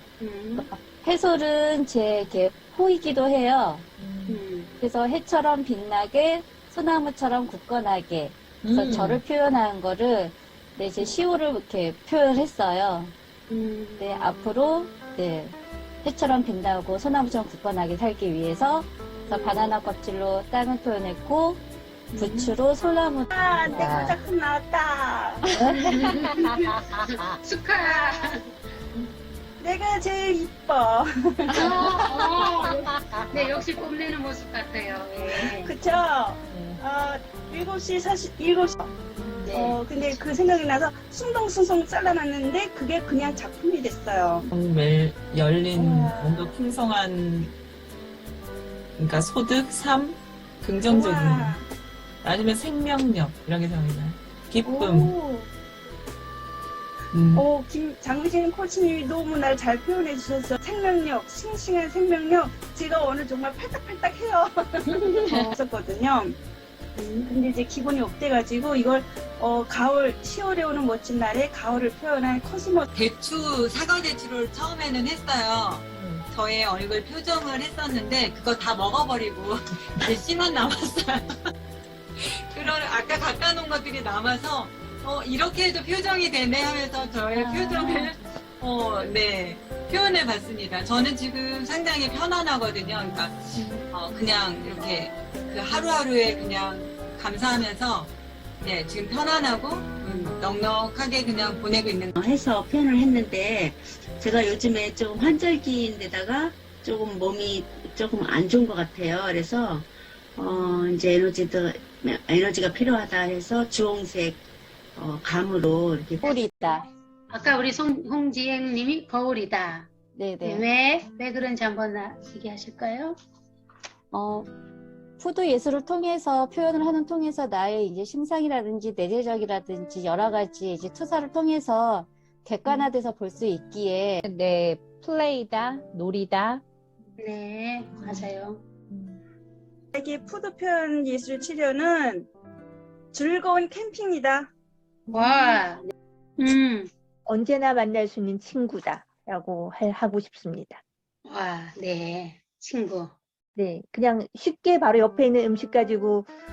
음, 해솔은 제 이렇게 호이기도 해요. 음, 그래서 해처럼 빛나게 소나무처럼 굳건하게 그래서 음. 저를 표현한 거를 네, 제 시호를 이렇게 표현했어요. 음. 네, 앞으로 네, 해처럼 빛나고 소나무처럼 굳건하게 살기 위해서 그래서 바나나 껍질로 땅을 표현했고 부추로 소나무 아, 내 아. 작품 나왔다. 축하. 내가 제일 이뻐. 어, 네 역시 뽐내는 모습 같아요. 예. 그쵸? 어, 7시 40, 7시. 네. 어, 근데 그 생각이 나서 숭덩숭덩 잘라놨는데 그게 그냥 작품이 됐어요. 멜, 열린 우와. 뭔가 풍성한 그러니까 소득, 삶, 긍정적인 우와. 아니면 생명력 이런 게 생각나요. 기쁨. 오, 음. 오, 김, 장미진 코치님이 너무 날 잘 표현해 주셔서 생명력, 싱싱한 생명력, 제가 오늘 정말 팔딱팔딱 해요. 했었거든요. 음, 근데 이제 기분이 업돼가지고 이걸 어, 가을, 10월에 오는 멋진 날에 가을을 표현한 코스모 대추, 사과 대추를 처음에는 했어요. 저의 얼굴 표정을 했었는데 그거 다 먹어버리고 이제 씨만 남았어요. 그런 아까 갖다 놓은 것들이 남아서 어 이렇게 해도 표정이 되네 하면서 저의 표정을 어 네 표현해 봤습니다. 저는 지금 상당히 편안하거든요. 그러니까 어 그냥 이렇게 그 하루하루에 그냥 감사하면서 네 지금 편안하고 음, 넉넉하게 그냥 보내고 있는 해서 표현을 했는데 제가 요즘에 좀 환절기인데다가 조금 몸이 조금 안 좋은 것 같아요. 그래서 어 이제 에너지도 에너지가 필요하다 해서 주홍색 어, 감으로 이렇게 뿔이다. 아까 우리 송, 홍지행님이 거울이다. 네네. 왜? 왜 그런지 한번 나- 얘기하실까요? 어, 푸드 예술을 통해서 표현을 하는 통해서 나의 이제 심상이라든지 내재적이라든지 여러 가지 이제 투사를 통해서 객관화돼서 볼 수 있기에 네, 플레이다, 놀이다. 네, 맞아요. 나에게 푸드 표현 예술 치료는 즐거운 캠핑이다. 와, 네. 음, 언제나 만날 수 있는 친구다라고 할- 하고 싶습니다. 와, 네, 친구. 네, 그냥 쉽게 바로 옆에 있는 음식 가지고